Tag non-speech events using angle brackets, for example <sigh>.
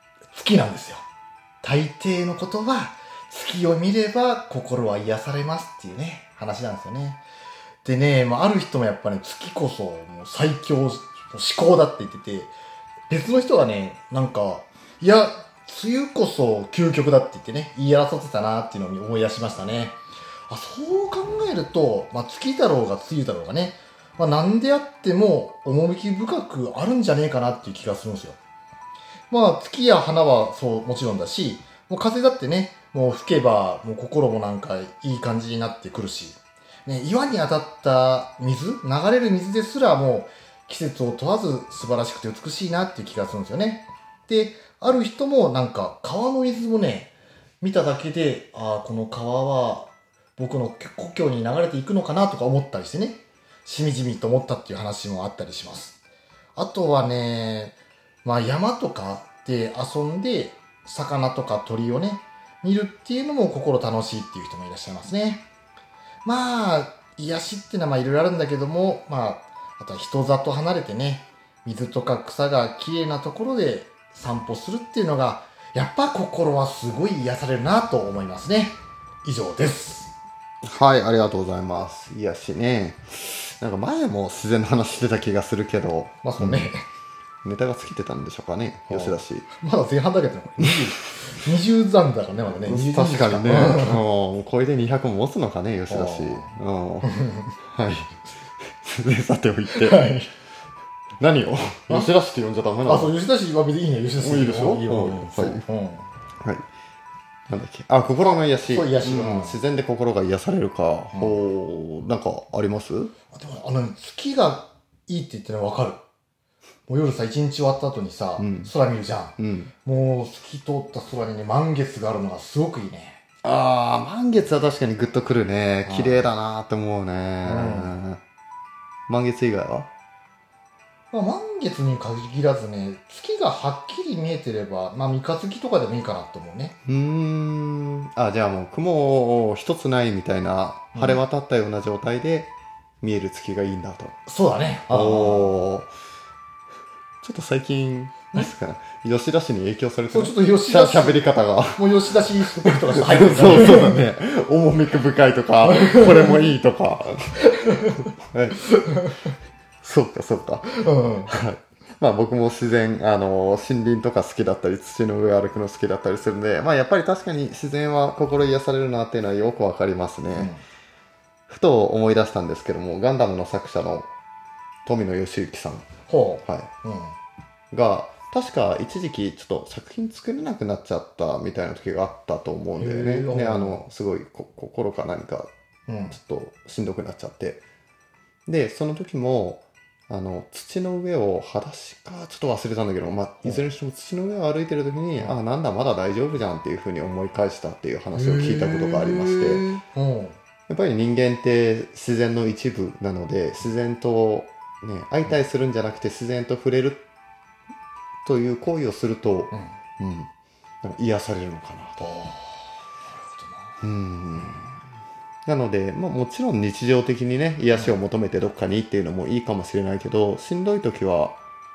月なんですよ。大抵のことは、月を見れば心は癒されますっていうね、話なんですよね。でね、まあ、ある人もやっぱり、ね、月こそもう最強、至高だって言ってて、別の人はね、なんか、いや、梅雨こそ究極だって言ってね、言い争ってたなっていうのを思い出しましたね。あそう考えると、まあ、月だろうが梅雨だろうがね、まあ、何であっても趣深くあるんじゃねえかなっていう気がするんですよ。まあ、月や花はそう、もちろんだし、もう風だってね、もう吹けば、もう心もなんかいい感じになってくるし、ね、岩に当たった水、流れる水ですらもう季節を問わず素晴らしくて美しいなっていう気がするんですよね。で、ある人もなんか川の水をね、見ただけで、ああ、この川は僕の故郷に流れていくのかなとか思ったりしてね、しみじみと思ったっていう話もあったりします。あとはね、まあ山とかで遊んで、魚とか鳥をね、見るっていうのも心楽しいっていう人もいらっしゃいますね。まあ、癒しっていうのはまあいろいろあるんだけども、まあ、あとは人里離れてね、水とか草が綺麗なところで散歩するっていうのが、やっぱ心はすごい癒されるなと思いますね。以上です。はい、ありがとうございます。癒しね。なんか前も自然の話してた気がするけど、まあそうね、ネタが尽きてたんでしょうかね、はい吉田氏。まだ前半だけどね、20 20残だからね、まだね。20確かにね、うんうんもうこれで200も持つのかね、吉田氏。ううん <laughs> はい。で、さておいて、はい。何をあ吉田氏って呼んじゃダメなのあ、そう、吉田氏は別にいいね、吉田氏。いいでしょいいよ、いいよ。うんそうはいうん。はい。なんだっけあ、心の癒し。そう癒しん自然で心が癒されるか。うほんう、なんかありますあでも、あのね、月がいいって言ってるのわかる。もう夜さ、一日終わった後にさうん、空見るじゃうん。ん。もう透き通った空にね、満月があるのがすごくいいね。ああ、満月は確かにグッとくるねう。ん綺麗だなって思うね。満月以外はまあ、満月に限らずね、月がはっきり見えてれば、まあ、三日月とかでもいいかなと思うね。うーん。あ、じゃあもう雲一つないみたいな、うん晴れ渡ったような状態で見える月がいいんだと。そうだね。あおーちょっと最近、何ですかね。吉田氏に影響されーてそう、るちょっ。と吉し田ゃ氏、喋り方が。もう吉田氏スペクトがちょっと入ってそうるか <laughs> そらうだね。重みく深いとか、これもいいとか。 <laughs> はいそうか、そうか。うん。まあ僕も自然、あの、森林とか好きだったり、土の上歩くの好きだったりするんで、まあやっぱり確かに自然は心癒されるなっていうのはよくわかりますね。ふと思い出したんですけども、ガンダムの作者の富野義行さん、ほはう。うん。い、が、確か一時期ちょっと作品作れなくなっちゃったみたいな時があったと思うんだよへね。ーね、あの、すごいこ心か何かうんち。ょっとしんどくなっちゃってでその時もあの土の上を裸足かちょっと忘れたんだけど、まあ、うんいずれにしても土の上を歩いてる時に、うんあなんだまだ大丈夫じゃんっていうふうに思い返したっていう話を聞いたことがありまして、て。うん。やっぱり人間って自然の一部なので自然と、ね、相対するんじゃなくて自然と触れるという行為をするとう、ん。うん、なんか癒されるのかなあーなるほと。うんなので、まあ、もちろん日常的にね癒しを求めてどっかにっていうのもいいかもしれないけどしんどい時は